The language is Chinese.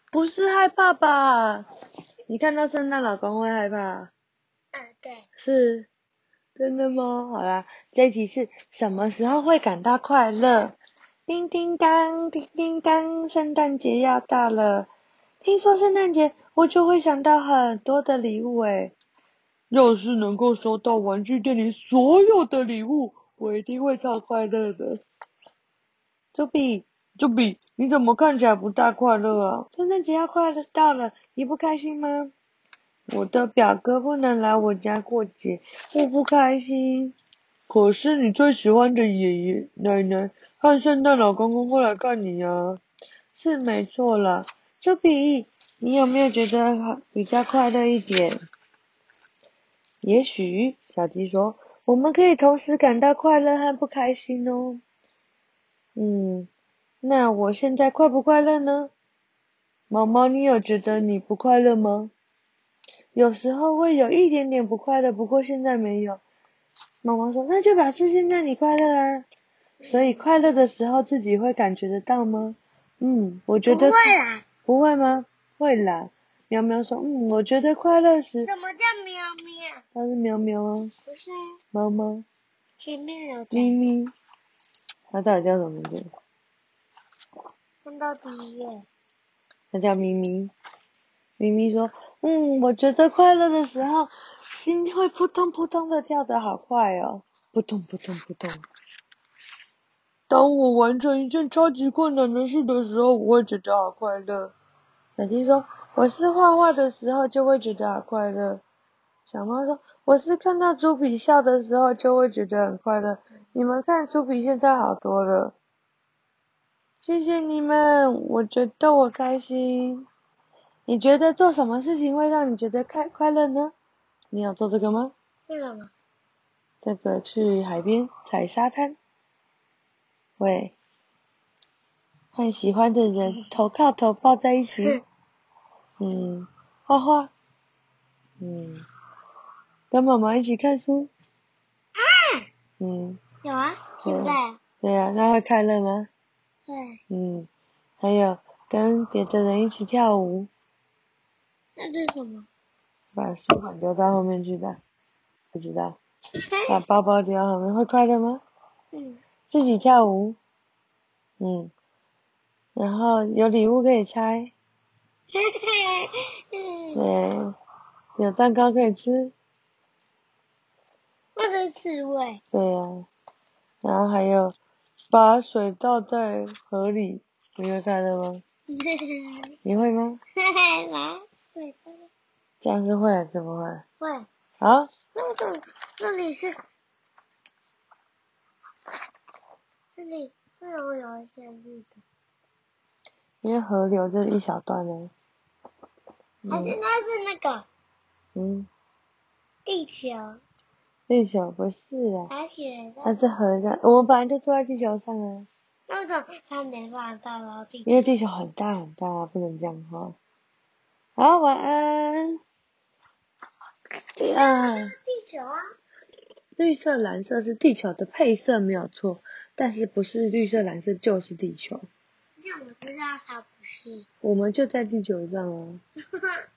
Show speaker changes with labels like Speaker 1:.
Speaker 1: 不是害怕吧？你看到圣诞老公会害怕？
Speaker 2: 嗯，对，
Speaker 1: 是真的吗？好啦，这一题是什么时候会感到快乐？叮叮当，叮叮当，圣诞节要到了。听说圣诞节，我就会想到很多的礼物诶。要是能够收到玩具店里所有的礼物，我一定会超快乐的。朱比，朱比，你怎么看起来不大快乐啊？圣诞节要快乐到了，你不开心吗？我的表哥不能来我家过节，我不开心。可是你最喜欢的爷爷奶奶和圣诞老公公会来看你呀、是没错啦。朱比，你有没有觉得比较快乐一点？也许，小鸡说，我们可以同时感到快乐和不开心哦。嗯，那我现在快不快乐呢？毛毛，你有觉得你不快乐吗？有时候会有一点点不快乐，不过现在没有。毛毛说：“那就表示现在你快乐啊。”所以快乐的时候自己会感觉得到吗？嗯，我觉得
Speaker 2: 不会啦。
Speaker 1: 不会吗？会啦。喵喵说：“嗯，我觉得快乐时，
Speaker 2: 什么叫喵喵？
Speaker 1: 它是喵喵啊，
Speaker 2: 不是，
Speaker 1: 猫猫、
Speaker 2: 前面有
Speaker 1: 咪
Speaker 2: 讲，
Speaker 1: 咪，它到底叫什么名字？
Speaker 2: 看到第一页。
Speaker 1: 它叫咪咪。咪咪说：嗯，我觉得快乐的时候，心会扑通扑通的跳得好快哦，扑通扑通扑通。当我完成一件超级困难的事的时候，我会觉得好快乐。小鸡说：“我是画画的时候就会觉得好快乐。”小猫说：“我是看到猪比笑的时候就会觉得很快乐。”你们看，猪比现在好多了。谢谢你们，我觉得我开心。你觉得做什么事情会让你觉得开快乐呢？你有做这个吗？
Speaker 2: 是什么？
Speaker 1: 这个去海边踩沙滩，喂，和喜欢的人头靠头抱在一
Speaker 2: 嗯
Speaker 1: 起，嗯，画画，嗯，跟妈妈一起看书，嗯，
Speaker 2: 有啊，现在啊
Speaker 1: 对啊，那会快乐吗？
Speaker 2: 对，
Speaker 1: 嗯，还有跟别的人一起跳舞，
Speaker 2: 那这是什么？
Speaker 1: 把书本丢到后面去吧，不知道，把包包丢到后面会快乐吗？
Speaker 2: 嗯，
Speaker 1: 自己跳舞，嗯，然后有礼物可以拆，
Speaker 2: 嘿嘿嘿，嗯，
Speaker 1: 对，有蛋糕可以吃，
Speaker 2: 那是刺猬。
Speaker 1: 对呀、然后还有把水倒在河里，你会快乐吗？
Speaker 2: 嘿嘿嘿
Speaker 1: 你会吗？
Speaker 2: 嘿，来，水上
Speaker 1: 这样是会还是不会？
Speaker 2: 会。
Speaker 1: 啊，
Speaker 2: 那个那里是，那里为什么有一些绿的？
Speaker 1: 因为河流就是一小段呢。
Speaker 2: 还是那是那个
Speaker 1: 嗯，
Speaker 2: 地球？
Speaker 1: 地球不是啊，
Speaker 2: 它写
Speaker 1: 它
Speaker 2: 的
Speaker 1: 是河上，我们本来就住在地球上啊，
Speaker 2: 那种它没办法到到地
Speaker 1: 因为
Speaker 2: 球。
Speaker 1: 地球很大很大，不能这样画。好，晚安。第二。
Speaker 2: 地球啊，
Speaker 1: 绿色、蓝色是地球的配色，没有错，但是不是绿色、蓝色就是地球，
Speaker 2: 那我知道它不是。
Speaker 1: 我们就在地啊球上哦，